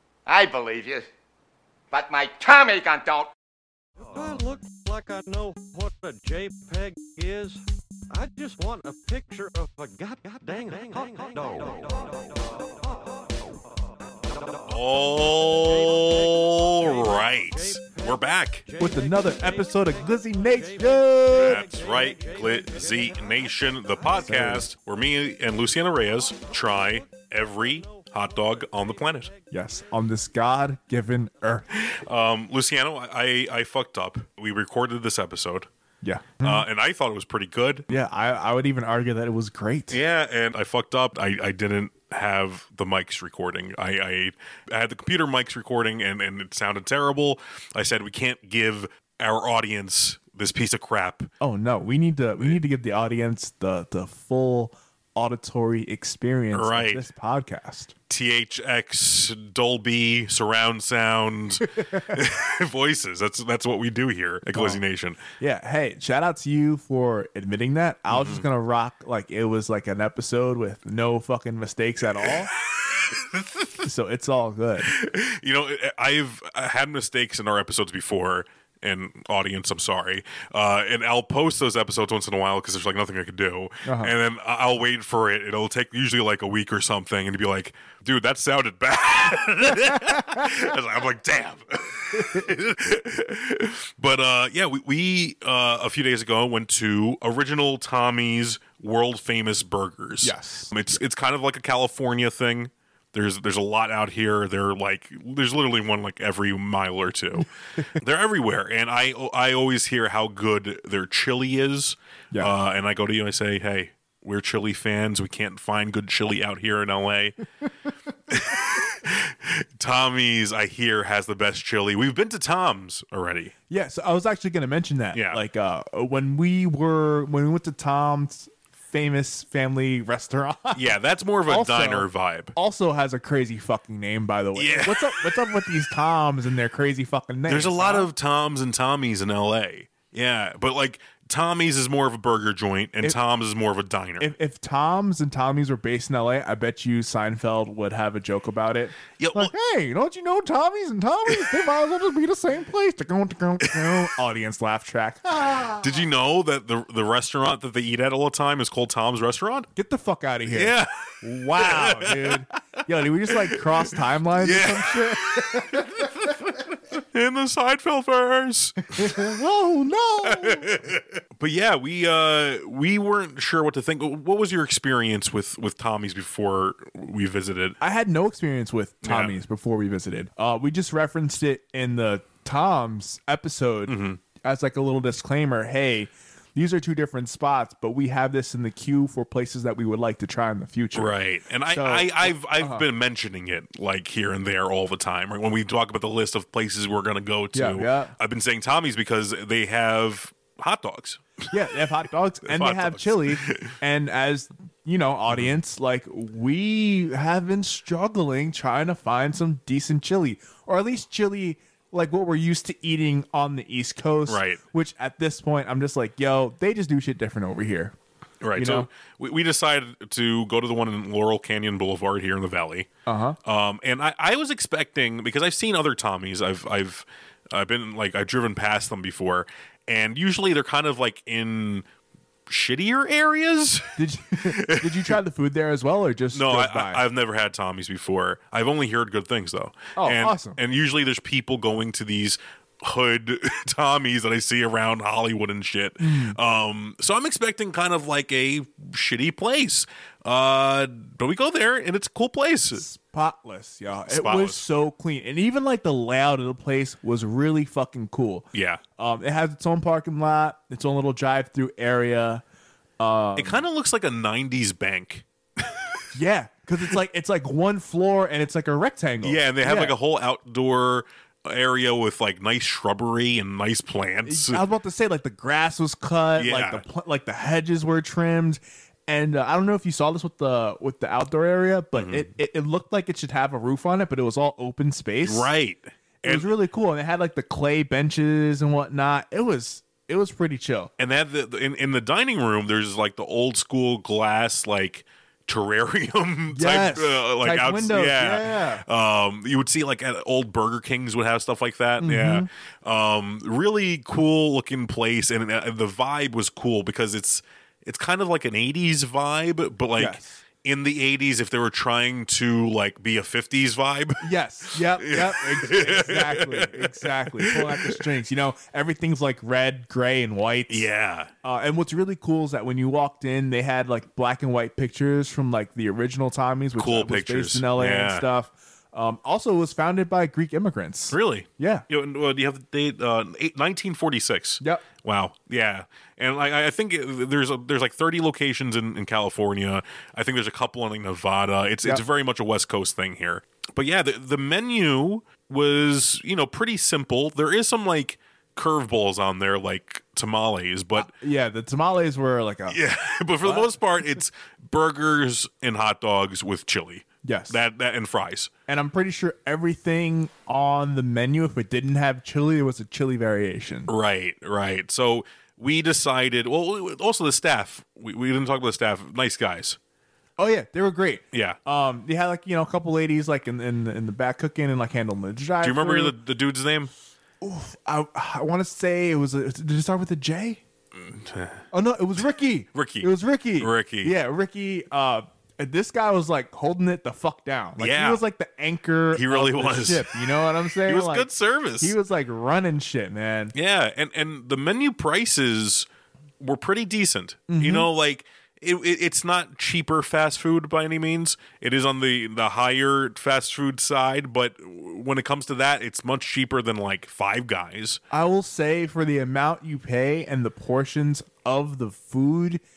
I believe you. But my Tommy gun don't. If I look like I know what a JPEG is, I just want a picture of a god, god dang hot dog. All right. We're back. With another episode of Glizzy Nation. That's right, Glitzy Nation, the podcast where me and Luciana Reyes try every hot dog on the planet. Yes, on this God given earth. Um, Luciano, I, I, I fucked up. We recorded this episode, Yeah. uh, and I thought it was pretty good. Yeah, I, I would even argue that it was great. Yeah, and I fucked up. I, I didn't have the mics recording. I, I, I had the computer mics recording, and, and it sounded terrible. I said, we can't give our audience this piece of crap. Oh no, we need to we need to give the audience the the full auditory experience Right. of this podcast. THX Dolby surround sound voices. That's that's what we do here at Glizzy Nation. Yeah, hey, shout out to you for admitting that. I was just Mm-hmm. gonna rock like it was like an episode with no fucking mistakes at all. so it's all good. You know, I've had mistakes in our episodes before, and audience, I'm sorry. Uh, and I'll post those episodes once in a while because there's like nothing I could do. And then I- I'll wait for it. It'll take usually like a week or something, and be like, "Dude, that sounded bad." I'm like, "Damn." but uh, yeah, we, we uh, a few days ago went to Original Tommy's World Famous Burgers. Yes. Um, It's it's kind of like a California thing. There's there's a lot out here. They're like there's literally one like every mile or two. They're everywhere, and I I always hear how good their chili is. Yeah. Uh, and I go to you and I say, hey, we're chili fans. We can't find good chili out here in L.A. Tommy's I hear has the best chili. We've been to Tom's already. Yeah, so I was actually gonna mention that. Yeah. Like uh when we were when we went to Tom's famous family restaurant. Yeah, that's more of a Also- diner vibe. Also has a crazy fucking name, by the way. Yeah. What's up? What's up with these Toms and their crazy fucking names? There's a lot of Toms and Tommies in LA. Yeah, but like Tommy's is more of a burger joint and Tom's is more of a diner. If, if Toms and Tommies were based in L.A., I bet you Seinfeld would have a joke about it. Yeah, like, hey, don't you know Tommies and Tommies? They might as well just be the same place. Audience laugh track. Ah. Did you know that the the restaurant that they eat at all the time is called Tom's Restaurant? Get the fuck out of here. Yeah. Wow, dude. Yo, did we just like cross timelines or Yeah. some shit? In the Seinfeld verse. Oh, no. but yeah, we uh we weren't sure what to think. What was your experience with with Tommy's before we visited? I had no experience with Tommy's before we visited. Uh, we just referenced it in the Tom's episode Mm-hmm. as like a little disclaimer. Hey, these are two different spots, but we have this in the queue for places that we would like to try in the future. Right, and I, So- uh-huh. I I've I've been mentioning it like here and there all the time. Right when we talk about the list of places we're gonna go to, Yeah, yeah. I've been saying Tommy's because they have hot dogs. Yeah, they have hot dogs and hot they have dogs. chili. and as you know, audience, like we have been struggling trying to find some decent chili, or at least chili like what we're used to eating on the East Coast. Right. Which at this point, I'm just like, yo, they just do shit different over here. Right. You so know? we, we decided to go to the one in Laurel Canyon Boulevard here in the valley. Uh-huh. Uh huh. Um, and I, I was expecting because I've seen other Tommies. I've I've I've been like I've driven past them before, and usually they're kind of like in shittier areas. Did you did you try the food there as well, or just No, I, drove by? I, I've never had Tommy's before. I've only heard good things though. Oh, and, awesome. And usually there's people going to these hood Tommy's that I see around Hollywood and shit. Mm. Um, so I'm expecting kind of like a shitty place. Uh, but we go there and it's a cool place. spotless, y'all. It Spotless. was so clean, and even like the layout of the place was really fucking cool. Yeah. Um, it has its own parking lot, its own little drive-through area. Um, it kind of looks like a 90s bank. Yeah, because it's like it's like one floor and it's like a rectangle. Yeah, and they have like a whole outdoor area with like nice shrubbery and nice plants. I was about to say like the grass was cut, Yeah. like the pl- like the hedges were trimmed, and uh, I don't know if you saw this with the with the outdoor area, but Mm-hmm. it, it it looked like it should have a roof on it, but it was all open space. Right. It was really cool, and it had like the clay benches and whatnot. It was it was pretty chill. and that the, in in the dining room there's like the old school glass like terrarium type Yes, uh, like type outs- windows, yeah. um you would see like at old burger kings would have stuff like that Mm-hmm. yeah um really cool looking place and uh, the vibe was cool because it's it's kind of like an 80s vibe but like Yes. in the 80s if they were trying to like be a 50s vibe Yes. Yep. Yep. Ex- exactly. Exactly. Pulling out the strings. You know, everything's like red, gray, and white. yeah Uh, and what's really cool is that when you walked in, they had like black and white pictures from like the original Tommy's, which Cool was based pictures. in LA and Yeah. stuff. Um, also, it was founded by Greek immigrants. Really? Yeah. You know, and, well, do you have the date? Uh, eight- 1946. Yep. Wow. Yeah. And I, I think it- there's a, there's like 30 locations in, in California. I think there's a couple in Nevada. It's it's Yep. very much a West Coast thing here. But yeah, the, the menu was you know pretty simple. There is some like curveballs on there like tamales, but Yeah, the tamales were like a yeah, but for the most part, it's burgers and hot dogs with chili. Yes. That that and fries. and I'm pretty sure everything on the menu, if it didn't have chili, it was a chili variation. Right, right. So we decided. Well, we- also the staff. We, we didn't talk about the staff. Nice guys. Oh yeah, they were great. Yeah. Um, they had like you know a couple ladies like in in, in the back cooking and like handling the drive. Do you remember the, the dude's name? I I want to say it was a, did it start with a J? oh no, it was Ricky. Mm. Ricky. It was Ricky. Ricky. Yeah, Ricky. Uh, this guy was like holding it the fuck down. Like Yeah. he was like the anchor. He really of the was. Ship, you know what I'm saying? He was Like, good service. He was like running shit, man. Yeah, and and the menu prices were pretty decent. You know, like it, it, it's not cheaper fast food by any means. It is on the the higher fast food side, but when it comes to that, it's much cheaper than like Five Guys. I will say for the amount you pay and the portions of the food,